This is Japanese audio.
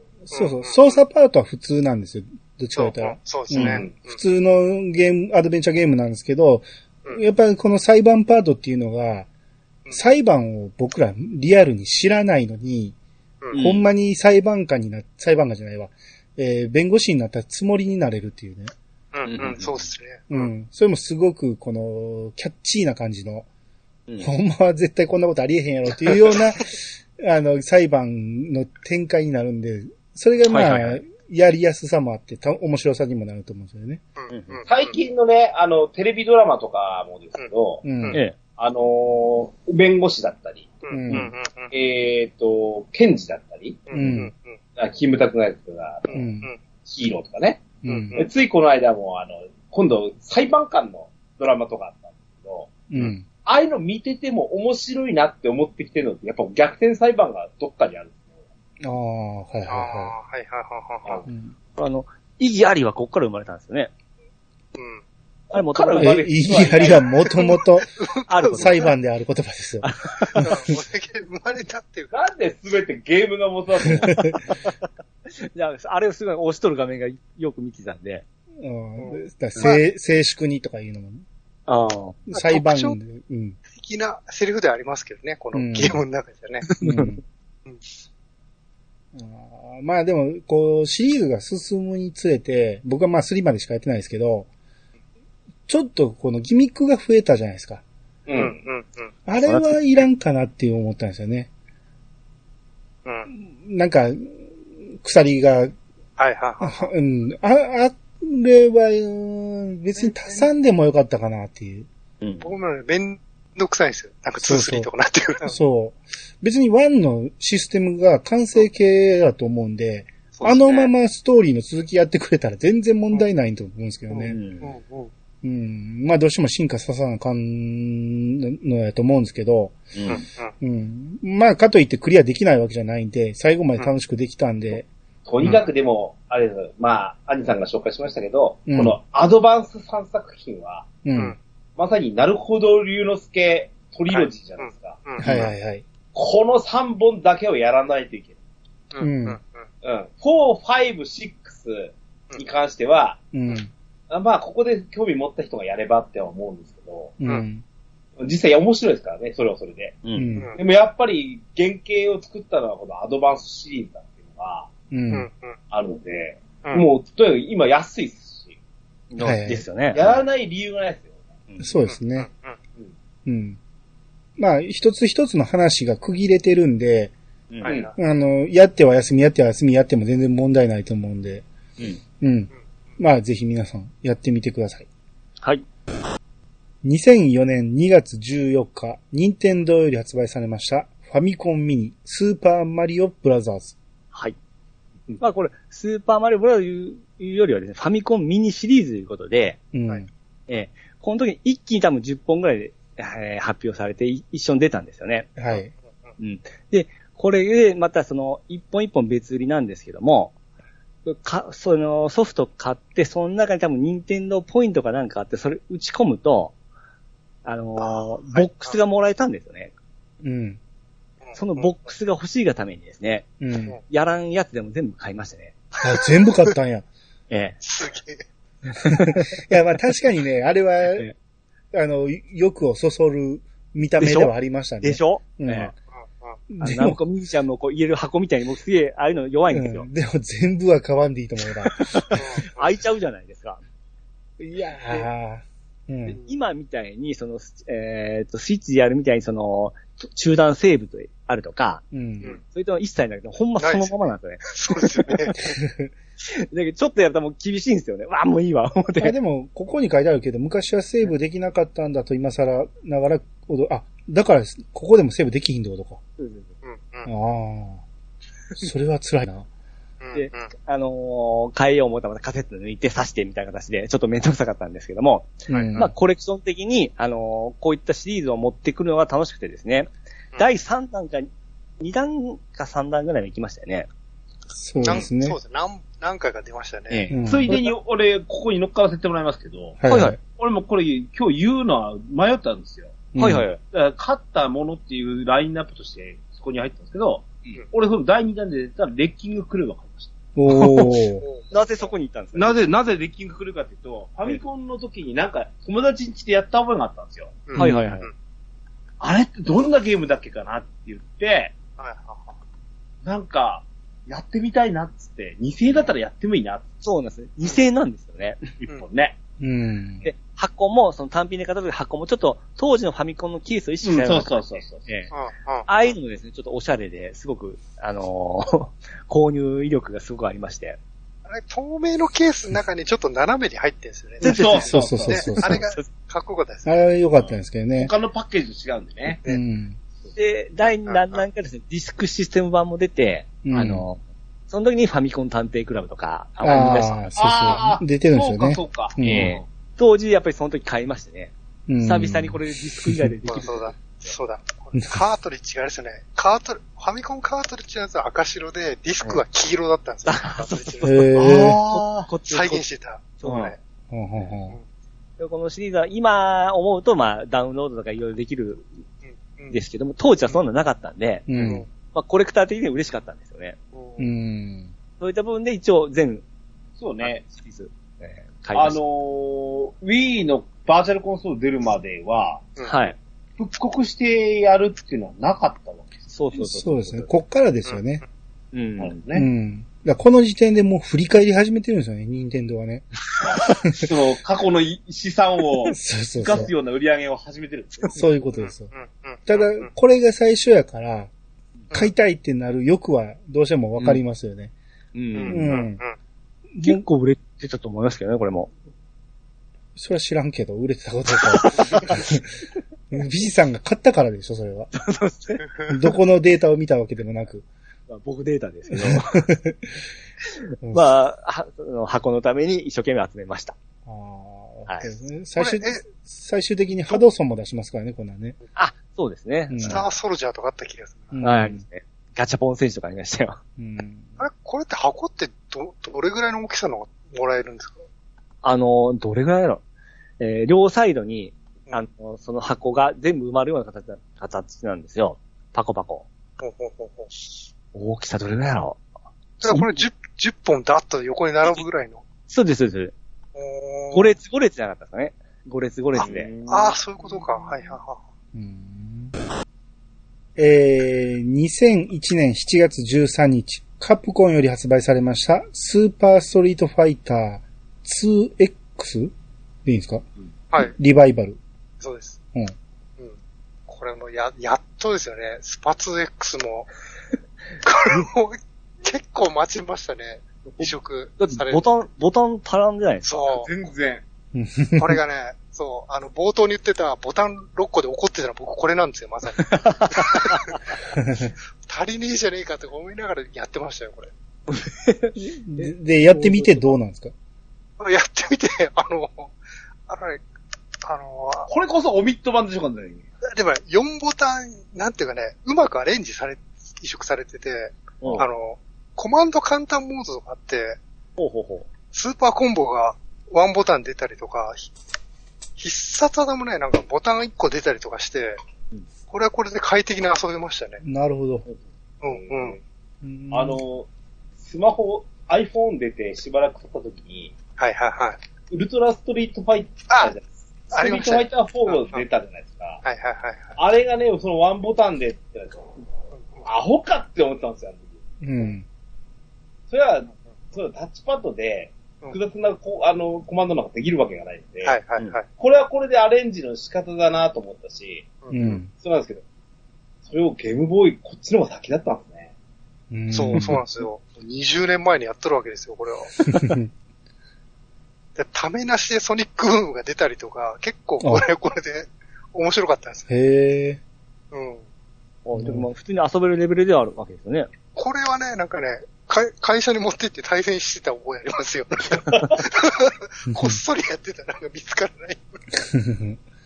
す。そうそう、操作パートは普通なんですよ。どっちかそ言うったら。そうですね。普通のゲーム、アドベンチャーゲームなんですけど、うんやっぱりこの裁判パートっていうのが、うん裁判を僕らリアルに知らないのに、うんほんまに裁判官にな、裁判官じゃないわ、えー弁護士になったつもりになれるっていうね。うんうん、そうですね。う。ん。それもすごく、この、キャッチーな感じの、うんほんまは絶対こんなことありえへんやろっていうような、 あの、裁判の展開になるんで、それがまあ、はいはいはやりやすさもあって、た面白さにもなると思うんですよね。うんうんうん最近のね、あの、テレビドラマとかもですけど、うん。うんええ。あのー、弁護士だったり、うんうんうんうんえっ、と、検事だったり、うんうんあキムタクがやってたうんうんヒーローとかね。う。うんでついこの間も、あの、今度、裁判官のドラマとかあったんですけど、うん。ああいうの見てても面白いなって思ってきてるのって、やっぱ逆転裁判がどっかにある。ああ、はいはいああ、は。はいはいはいはいはいうんあの、意義ありはこっから生まれたんですよね。い。うん。あれもこっから生まえ、れ意義ありはもと もとあること裁判である言葉ですよ。だから俺だけ生まれたっていうか、なんで全てゲームが元だと思うじゃあ、あれをすごい押しとる画面がよく見てたんで。うん。だから静静粛にとかいうのも、ああ。裁判で、うん。的なセリフではありますけどね、このうんゲームの中ではね。うんうんあーまあでも、こう、シリーズが進むにつれて、僕はまあ3までしかやってないですけど、ちょっとこのギミックが増えたじゃないですか。ううんん。うんあれはいらんかなって思ったんですよね。うんうん。なんか、鎖が、はいはいはい。うん、あ、あれはうん、別に足さんでもよかったかなっていう。うん。僕もね、めんどくさいんですよ。なんかそうそう2、3とかなってくる。そう。別に1のシステムが完成形だと思うんで、あのままストーリーの続きやってくれたら全然問題ないと思うんですけどね。うんうんうん。まあどうしても進化させなあかんのやと思うんですけど、うんうん。うん。まあかといってクリアできないわけじゃないんで、最後まで楽しくできたんで、とにかくでも、あれです。まあ、兄さんが紹介しましたけど、うんこのアドバンス3作品は、うん。うんまさになるほど龍之介トリロジーじゃないですか。うんはいはいはい。この3本だけをやらないといけうんうんうんない。うん。4、5、6に関しては、うん。あまあ、ここで興味持った人がやればっては思うんですけど、うん。実際面白いですからね、それはそれで。う。うんん。でもやっぱり原型を作ったのはこのアドバンスシリーズだっていうのがうん。うんあるので、うん。もう、とにかく今安いですし、のはいですよね。やらない理由がないですよ。そううんですね。。うんうん。まあ一つ一つの話が区切れてるんで、うんはいはい。あの、やっては休み、やっては休み、やっても全然問題ないと思うんで。うんうん。まあ、ぜひ皆さん、やってみてください。はい。 2004年2月14日、任天堂より発売されました、ファミコンミニ、スーパーマリオブラザーズ。はい。まあこれ、スーパーマリオブラザーズいうよりはですね、ファミコンミニシリーズということで、うん。はいえーこの時に一気に多分10本ぐらいで、えー発表されてい一緒に出たんですよね。はい。これで、またその、一本一本別売りなんですけども、か、その、ソフト買って、その中に多分、任天堂ポイントかなんかあって、それ打ち込むと、あのーボックスがもらえたんですよね。うん。そのボックスが欲しいがためにですね、うん。やらんやつでも全部買いましたね。あ、全部買った んや。いえすげえ。や、まあ確かにね、あれはえ、あの、欲をそそる見た目ではありましたえね。でしょ、うんえうんうんえあのでナムも、コミュージアムをこう入れる箱みたいに僕すげえ、ああいうの弱いんですよ。うんでも全部は買わんでいいと思う な。開いちゃうじゃないですか。いやー。うん。今みたいに、その、えーっと、スイッチでやるみたいに、その、中断セーブとあるとか、うん。それとも一切なくて、ほんまそのままなんですよね。そうですよね。だけど、ちょっとやるともう厳しいんですよね。わあ、もういいわ、思っまあて。でも、ここに書いてあるけど、昔はセーブできなかったんだと今更ながら、あ、だからです、ここでもセーブできひんってことか。うんああ。それは辛いな。うんでうんあのー変えよう思ったらまたカセット抜いて刺してみたいな形で、ちょっとめんどくさかったんですけども、うんまあ、コレクション的に、あのーこういったシリーズを持ってくるのが楽しくてですね、うん第3弾か、2弾か3弾ぐらいに行きましたよね。そうなでんすそうね。ですね。何何回か出ましたね。ええうんついでに俺、ここに乗っからせてもらいますけど、はいはいはい俺もこれ今日言うのは迷ったんですよ。はいはいい。はい。だから勝ったものっていうラインナップとして、そこに入ったんですけど、うん俺、その第2弾で出たレッキングクルーが買いました。おおー。うなぜそこに行ったんですかなぜ、なぜレッキングクルーかっていうと、ファミコンの時になんか友達ん家でやった覚えがあったんですよ。うんはいはいはい。あれってどんなゲームだっけかなって言って、はいはいなんか、やってみたいなっつって、2世だったらやってもいいなっそうなんですね。2世なんですよね。て、1本ね。うん。で、箱も、その単品で片付けた箱もちょっと、当時のファミコンのケースを意識うしたんようそなうそうそうそう。ええうんうんああいうのもですね、ちょっとおしゃれで、すごく、あのー 購入威力がすごくありまして。あれ、透明のケースの中にちょっと斜めに入ってるんですよね。そうそうそうそうそうそねう。あれがかっこよかったですあね。れは良かったんですけどね。他のパッケージと違うんでね。うん。で、第2弾なんかですね、ディスクシステム版も出て、うんあのーその時にファミコン探偵クラブとか、あの出してああ、そうそう。出てるんですよねそ。うか、そうか。うんええ当時やっぱりその時買いましてね、うん久々にこれディスク以外ででま きある。そうだ。そうだ。カートリッジがあれですよね。カートリ、ファミコンカートリッジのやつは赤白で、ディスクは黄色だったんですよ。カートリッジのへえ。ここっち再現してた。そううんはいほんほんほんこのシリーズは今思うと、まあ、ダウンロードとかいろいろできるうんうんんですけども、当時はそんなのなかったんで、ううんん。まあ、コレクター的には嬉しかったんですよね。ううんん。そういった部分で一応全そうね。シリーズ、えー買いあました。のー、Wii のバーチャルコンソール出るまでは、はい。復刻してやるっていうのはなかったわけそうそうそう。そうですね。こっからですよね。うなんん。ですうね。ん。だからこの時点でもう振り返り始めてるんですよね、任天堂は ね。その過去の資産をそうそ生うそかうす。ような売り上げを始めてるんですよ。そういうことですよ。うんうんただうん、これが最初やから、買いたいってなる欲はどうしてもわかりますよね。う。うんんううんん結構売れてたと思いますけどね、これも。それは知らんけど、売れてたことだ から。ビジさんが買ったからでしょ、それは。どこのデータを見たわけでもなく。まあ僕データですけど。 まあ、はその箱のために一生懸命集めました。あーはいそうですね最終これえ、最終的にハドソンも出しますからね、こんなんね。あ、そうですね。うんスターソルジャーとかあった気がするな。うんはい、ガチャポン選手とかありましたよ。 うんあれ、これって箱ってど、どれぐらいの大きさのがもらえるんですかあの、どれぐらいだろう。えー両サイドに、うんあの、その箱が全部埋まるような形な形なんですよ。パコパコ。ほうほうほうほう大きさどれぐらいだろう。だからこれ 10, 10本ダッと横に並ぶぐらいの。そうです、そうです。こ5。列、5列じゃなかったですかね。5列、5列で。ああ、そういうことか。はいはいはうんえー、2001年7月13日、カプコンより発売されました、スーパーストリートファイター 2X? でいいんですかい。はい、リバイバル。そうです。うん うん。これもや、やっとですよね。スパツ X も、れも結構待ちましたね。移植だっさてれボる。タン、ボタン足らんじゃないですか。そ全然。う。これがね、そう、あの、冒頭に言ってたボタン6個で怒ってたの僕これなんですよ、 まさに。足りねえじゃねえかって思いながらやってましたよ、これ。で、でやってみてどうなんですかやってみて、あの、あのね、あの、これこそオミット版でしょ完全に。でもね4ボタン、なんていうかね、うまくアレンジされ、移植されてて、うんあの、コマンド簡単モードとかあって、ほうほうほスーパーコンボがワンボタン出たりとか、ひ必殺技もね、なんかボタン1個出たりとかしてうん、これはこれで快適に遊べましたね。なるほど。うんうん。うんあ、の、スマホ、iPhone 出てしばらく経った時に、はいはいはい。ウルトラストリートファイターじゃないですか。ああストりリまーしトたファねイター4が出たじゃないですか。はいはいはい。あれがね、そのワンボタンでってやつ、アホかって思ったんですよ、あの時うん。それは、それはタッチパッドで、複雑なこあのコマンドなんかできるわけがないので、はいはいはい。これはこれでアレンジの仕方だなと思ったし、ううんん。そうなんですけど、それをゲームボーイ、こっちの方が先だったんですね。うんそう、そうなんですよ。20年前にやっとるわけですよ、これは。で、ためなしでソニックブームが出たりとか、結構これはこれで面白かったんですよ。へえ。うん。う。あでもまあ普通に遊べるレベルではあるわけですよね。これはね、なんかね、か会社に持って行って対戦してた覚えありますよ。こっそりやってた、なんか見つからない。